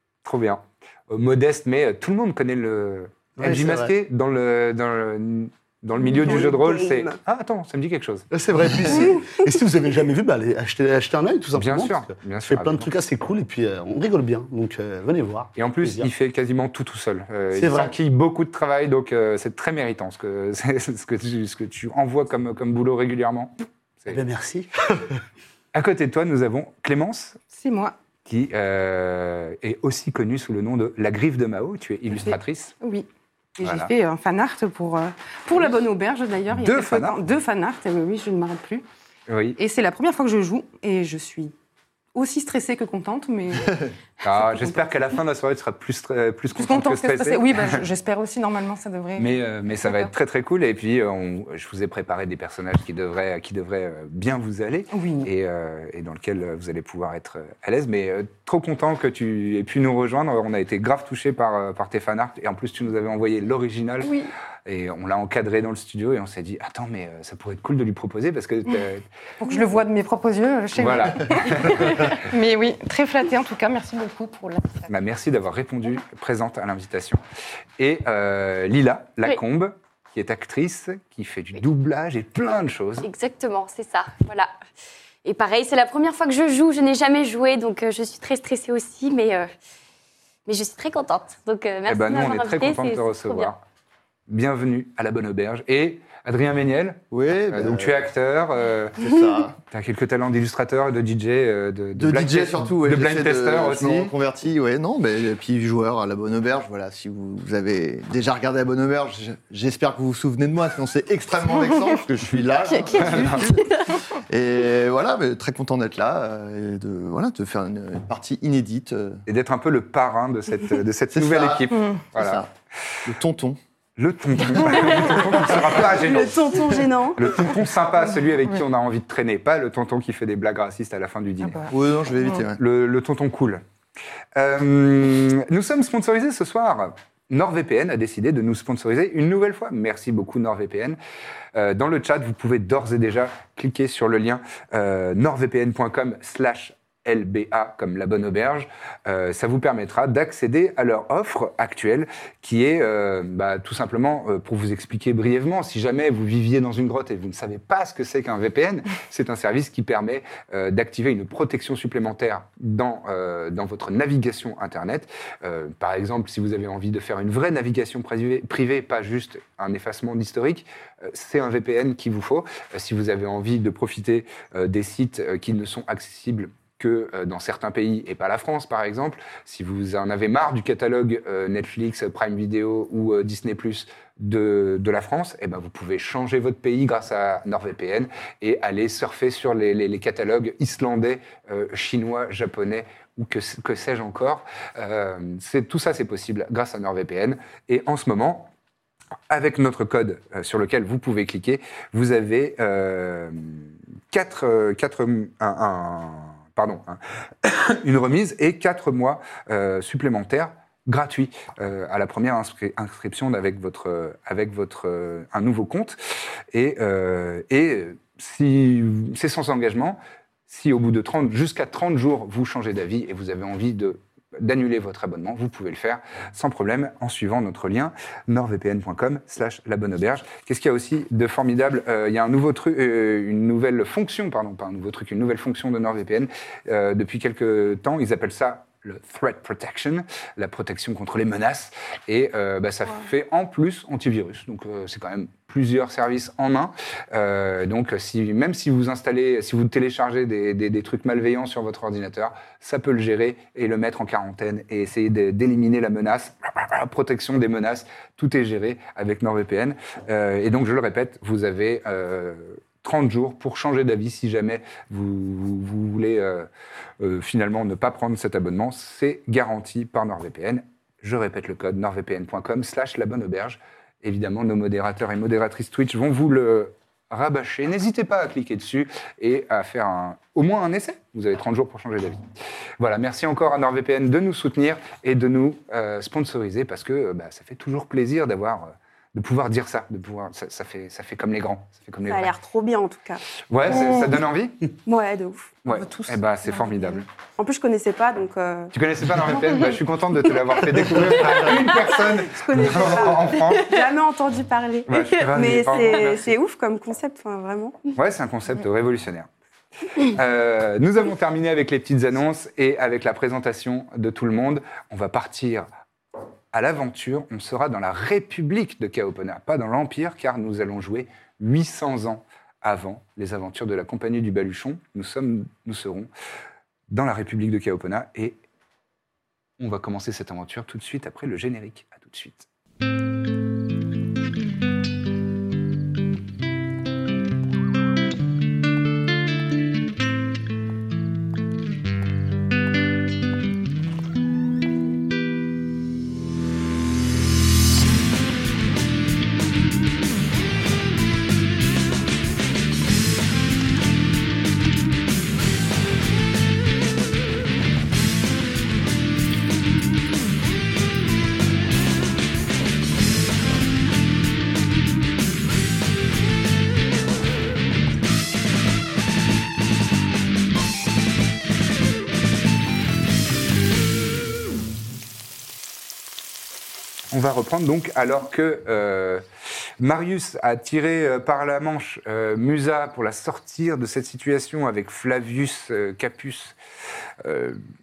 Trop bien. Euh, Modeste, mais euh, tout le monde connaît le Ouais, MJ c'est Masqué dans le, dans le, dans le milieu Dans du le jeu de rôle. game. C'est Ah, attends, ça me dit quelque chose. Là, Euh, C'est vrai. Et, puis, si, et si vous avez jamais vu, bah, allez acheter, acheter un œil tout Bien simplement. sûr, parce que bien Je fais sûr. plein de absolument. trucs assez cool et puis euh, on rigole bien. Donc euh, venez voir. Et en plus, Plaisir. il fait quasiment tout tout seul. Euh, C'est il vrai. s'enquille beaucoup de travail, donc euh, c'est très méritant ce que, ce que, tu, ce que tu envoies comme, comme boulot régulièrement. Eh ben, merci. À côté de toi, nous avons Clémence, C'est moi, qui euh, est aussi connue sous le nom de La Griffe de Mao. Tu es illustratrice. oui. Et Voilà. J'ai fait un fan art pour, euh, pour la Bonne Auberge d'ailleurs. il y a Deux quelques fan art. temps. Deux fan art, mais oui, je ne m'arrête plus. Oui. Et c'est la première fois que je joue et je suis aussi stressée que contente, mais Ah, J'espère qu'à la fin de la soirée, tu seras plus, stra- plus plus contente que contente que stressée. stressée. Oui, bah, je- j'espère aussi, normalement, ça devrait. Mais, euh, mais ça va D'accord. être très très cool. Et puis, euh, on- je vous ai préparé des personnages qui devraient, qui devraient euh, bien vous aller Oui. et, euh, et dans lequel euh, vous allez pouvoir être euh, à l'aise. Mais euh, trop content que tu aies pu nous rejoindre. On a été grave touchés par, euh, par tes fanarts. Et en plus, tu nous avais envoyé l'original. Oui. Et on l'a encadré dans le studio et on s'est dit Attends, mais euh, ça pourrait être cool de lui proposer parce que. t'as- Pour que Euh, je le vois de mes propres yeux chez moi. voilà. Mais oui, très flattée en tout cas. Merci beaucoup pour la. Bah, merci d'avoir répondu présente à l'invitation. Et euh, Lila Lacombe, qui est actrice, qui fait du doublage et plein de choses. Exactement, c'est ça. Voilà. Et pareil, c'est la première fois que je joue. Je n'ai jamais joué, donc euh, je suis très stressée aussi, mais, euh, mais je suis très contente. Donc euh, merci Eh ben, de nous, on est m'avoir très invitée, contents de c'est- te c'est trop bien. recevoir. Bienvenue à la Bonne Auberge. Et Adrien Méniel. Oui, Euh, ben, donc tu es acteur, euh, c'est ça. tu as quelques talents d'illustrateur, de DJ, euh, de, De, blind DJ test- surtout, ouais, de j'essaie blind tester Je me aussi. reconvertis, ouais, non, mais et puis joueur à la Bonne Auberge, voilà, si vous, vous avez déjà regardé la Bonne Auberge, j- j'espère que vous vous souvenez de moi, sinon c'est extrêmement vexant parce que je suis là. et voilà, mais très content d'être là euh, et de voilà, de faire une, une partie inédite. euh, Et d'être un peu le parrain de cette, de cette C'est nouvelle ça. équipe. Mmh. c'est Voilà. ça. Le tonton. Le tonton. le tonton qui ne sera pas gênant. Le tonton Hein gênant. Le tonton sympa, celui avec qui on a envie de traîner, pas le tonton qui fait des blagues racistes à la fin du dîner. Oui, non, je vais éviter. ouais. le, le tonton cool. Euh, nous sommes sponsorisés ce soir. NordVPN a décidé de nous sponsoriser une nouvelle fois. Merci beaucoup NordVPN. Euh, dans le chat, vous pouvez d'ores et déjà cliquer sur le lien euh, nordvpn.com slash LBA comme la bonne auberge. Euh, ça vous permettra d'accéder à leur offre actuelle qui est euh, bah, tout simplement, euh, pour vous expliquer brièvement, si jamais vous viviez dans une grotte et vous ne savez pas ce que c'est qu'un VPN, c'est un service qui permet euh, d'activer une protection supplémentaire dans, euh, dans votre navigation Internet. Euh, par exemple, si vous avez envie de faire une vraie navigation privée, privée pas juste un effacement d'historique, euh, c'est un VPN qu'il vous faut. Euh, si vous avez envie de profiter euh, des sites euh, qui ne sont accessibles que euh, dans certains pays et pas la France par exemple, si vous en avez marre du catalogue euh, Netflix, Prime Video ou euh, Disney Plus de, de la France, eh ben vous pouvez changer votre pays grâce à NordVPN et aller surfer sur les, les- les catalogues islandais, euh, chinois, japonais ou que, que sais-je encore. Euh, c'est- tout ça c'est possible grâce à NordVPN et en ce moment avec notre code euh, sur lequel vous pouvez cliquer, vous avez euh, quatre, euh, quatre- un- un- pardon, un- une remise et quatre mois euh, supplémentaires gratuits euh, à la première inscri- inscription avec votre, euh, avec votre, euh, un nouveau compte. Et, euh, et euh, si c'est sans engagement, si au bout de 30, jusqu'à 30 jours, vous changez d'avis et vous avez envie de d'annuler votre abonnement, vous pouvez le faire sans problème en suivant notre lien nordvpn.com slash la bonne auberge. Qu'est-ce qu'il y a aussi de formidable Euh, Il y a un nouveau truc, euh, une nouvelle fonction, pardon, pas un nouveau truc, une nouvelle fonction de NordVPN. Euh, depuis quelques temps, ils appellent ça le threat protection, la protection contre les menaces, et euh, bah, ça fait en plus antivirus. Donc euh, c'est quand même plusieurs services en un. Euh, donc si, même si vous installez, si vous téléchargez des, des- des trucs malveillants sur votre ordinateur, ça peut le gérer et le mettre en quarantaine et essayer de- d'éliminer la menace. Protection des menaces, tout est géré avec NordVPN. Euh, et donc je le répète, vous avez euh, 30 jours pour changer d'avis si jamais vous, vous- vous voulez euh, euh, finalement ne pas prendre cet abonnement. C'est garanti par NordVPN. Je répète le code nordvpn.com slash la bonne auberge. Évidemment, nos modérateurs et modératrices Twitch vont vous le rabâcher. N'hésitez pas à cliquer dessus et à faire un- au moins un essai. Vous avez 30 jours pour changer d'avis. Voilà, merci encore à NordVPN de nous soutenir et de nous euh, sponsoriser parce que euh, bah, ça fait toujours plaisir d'avoir... euh, de pouvoir dire ça, de pouvoir, ça, ça fait, ça fait comme les grands, ça fait comme les Ça a vrais. l'air trop bien en tout cas. Ah, Ouais, c'est- ça donne envie Ouais, de ouf. Ouais. Oh. va tous Eh ben, c'est dans formidable. En plus, je connaissais pas, donc euh, Tu connaissais pas NordVPN bah, Je suis contente de te l'avoir fait découvrir à une personne je connaissais pas. en France. Jamais entendu parler. Ouais, je suis ravi, mais pardon, c'est- merci. c'est ouf comme concept, enfin, vraiment. Ouais, c'est un concept révolutionnaire. Euh, nous avons terminé avec les petites annonces et avec la présentation de tout le monde. On va partir à l'aventure. On sera dans la République de Kaopona, pas dans l'Empire, car nous allons jouer 800 ans avant les aventures de la Compagnie du Baluchon. Nous, sommes, nous serons dans la République de Kaopona et on va commencer cette aventure tout de suite après le générique. À tout de suite. On va reprendre donc alors que euh, Marius a tiré euh, par la manche euh, Musa pour la sortir de cette situation avec Flavius euh, Capus. euh,